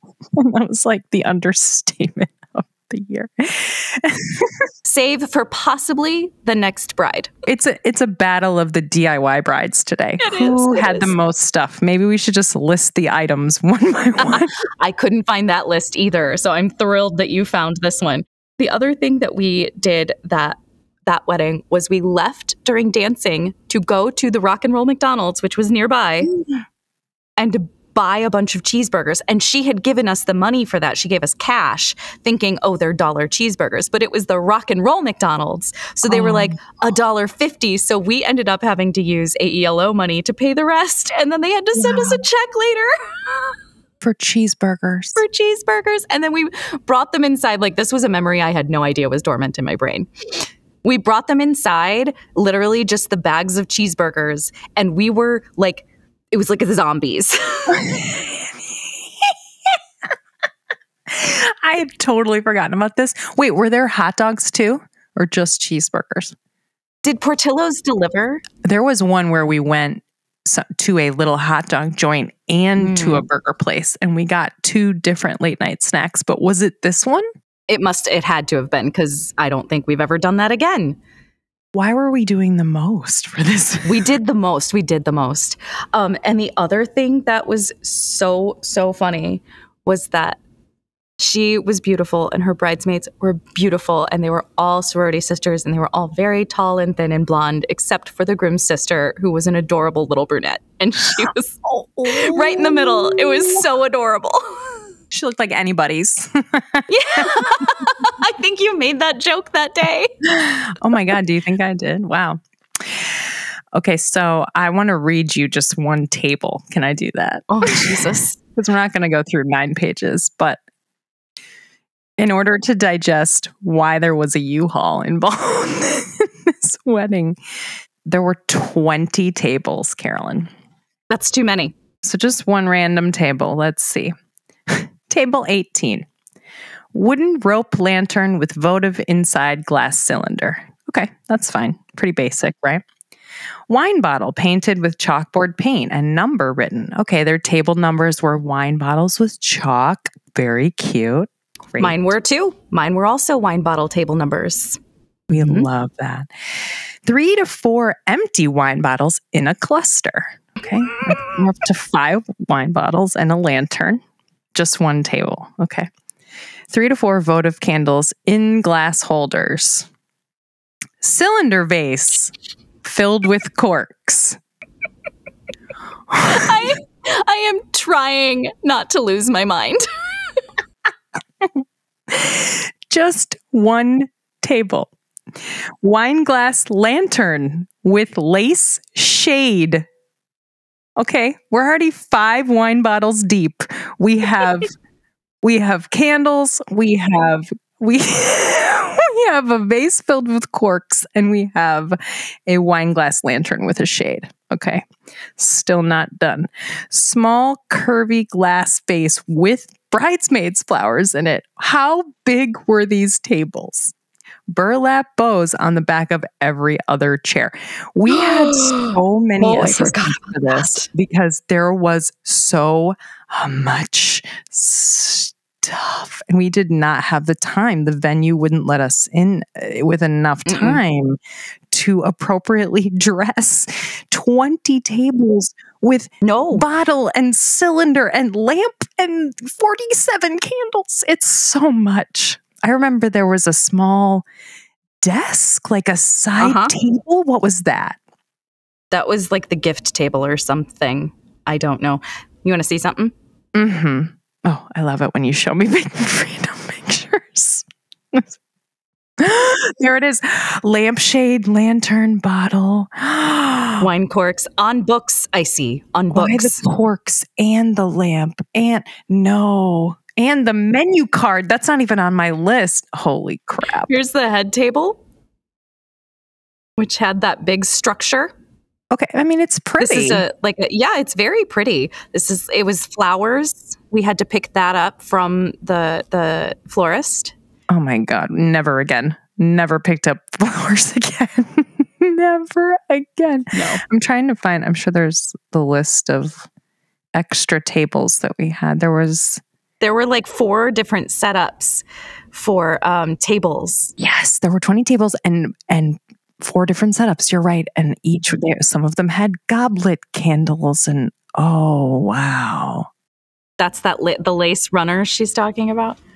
and that was like the understatement the year. Save for possibly the next bride. It's a it's a battle of the DIY brides today. It Who is, had the most stuff? Maybe we should just list the items one by one. I couldn't find that list either, so I'm thrilled that you found this one. The other thing that we did that that wedding was we left during dancing to go to the Rock and Roll McDonald's, which was nearby, and to buy a bunch of cheeseburgers. And she had given us the money for that. She gave us cash, thinking, oh, they're dollar cheeseburgers. But it was the Rock and Roll McDonald's. So they were Oh. like a dollar fifty. So we ended up having to use AELO money to pay the rest. And then they had to send us a check later. for cheeseburgers. for cheeseburgers. And then we brought them inside. Like, this was a memory I had no idea was dormant in my brain. We brought them inside, literally just the bags of cheeseburgers. And we were like, it was like the zombies. I had totally forgotten about this. Wait, were there hot dogs too, or just cheeseburgers? Did Portillo's deliver? There was one where we went to a little hot dog joint and to a hmm. burger place, and we got two different late night snacks. But was it this one? It must, it had to have been because I don't think we've ever done that again. Why were we doing the most for this? We did the most. We did the most. Um, and the other thing that was so, so funny was that she was beautiful and her bridesmaids were beautiful and they were all sorority sisters and they were all very tall and thin and blonde, except for the groom's sister, who was an adorable little brunette. And she was right in the middle. It was so adorable. She looked like anybody's. yeah. Think you made that joke that day. oh my God, do you think I did? Wow. Okay, so I want to read you just one table. Can I do that? Oh, Jesus. because we're not going to go through nine pages, but in order to digest why there was a U-Haul involved in this wedding, there were 20 tables, Carolyn. That's too many. So just one random table. Let's see. Table 18. Wooden rope lantern with votive inside glass cylinder. Okay, that's fine. Pretty basic, right? Wine bottle painted with chalkboard paint and number written. Okay, their table numbers were wine bottles with chalk. Very cute. Great. Mine were too. Mine were also wine bottle table numbers. We Mhm. love that. Three to four empty wine bottles in a cluster. Okay. Up to five wine bottles and a lantern. Just one table. Okay. Three to four votive candles in glass holders. Cylinder vase filled with corks. I I am trying not to lose my mind. Just one table. Wine glass lantern with lace shade. Okay, we're already five wine bottles deep. We have we have candles, we have we we have a vase filled with corks and we have a wine glass lantern with a shade. Okay. Still not done. Small curvy glass vase with bridesmaids flowers in it. How big were these tables? Burlap bows on the back of every other chair. We had so many Oh, I forgot for this because there was so much stuff and we did not have the time. The venue wouldn't let us in uh, with enough Mm-mm. time to appropriately dress 20 tables with No. bottle and cylinder and lamp and 47 candles. It's so much. I remember there was a small desk, like a side Uh-huh. table. What was that? That was like the gift table or something. I don't know. You want to see something? Mm-hmm. Oh, I love it when you show me big freedom pictures. there it is. Lampshade, lantern, bottle. Wine corks on books, I see. On Why books. the corks and the lamp and no and the menu card that's not even on my list holy crap Here's the head table, which had that big structure. Okay, I mean it's pretty. This is a like a, yeah, it's very pretty. This is it was flowers. We had to pick that up from the the florist. oh my god, never again. Never picked up flowers again. never again. No. I'm trying to find. I'm sure there's the list of extra tables that we had. There was There were like four different setups for um tables. yes, there were 20 tables and and four different setups. You're right, and each some of them had goblet candles and oh wow. That's that la- the lace runner she's talking about.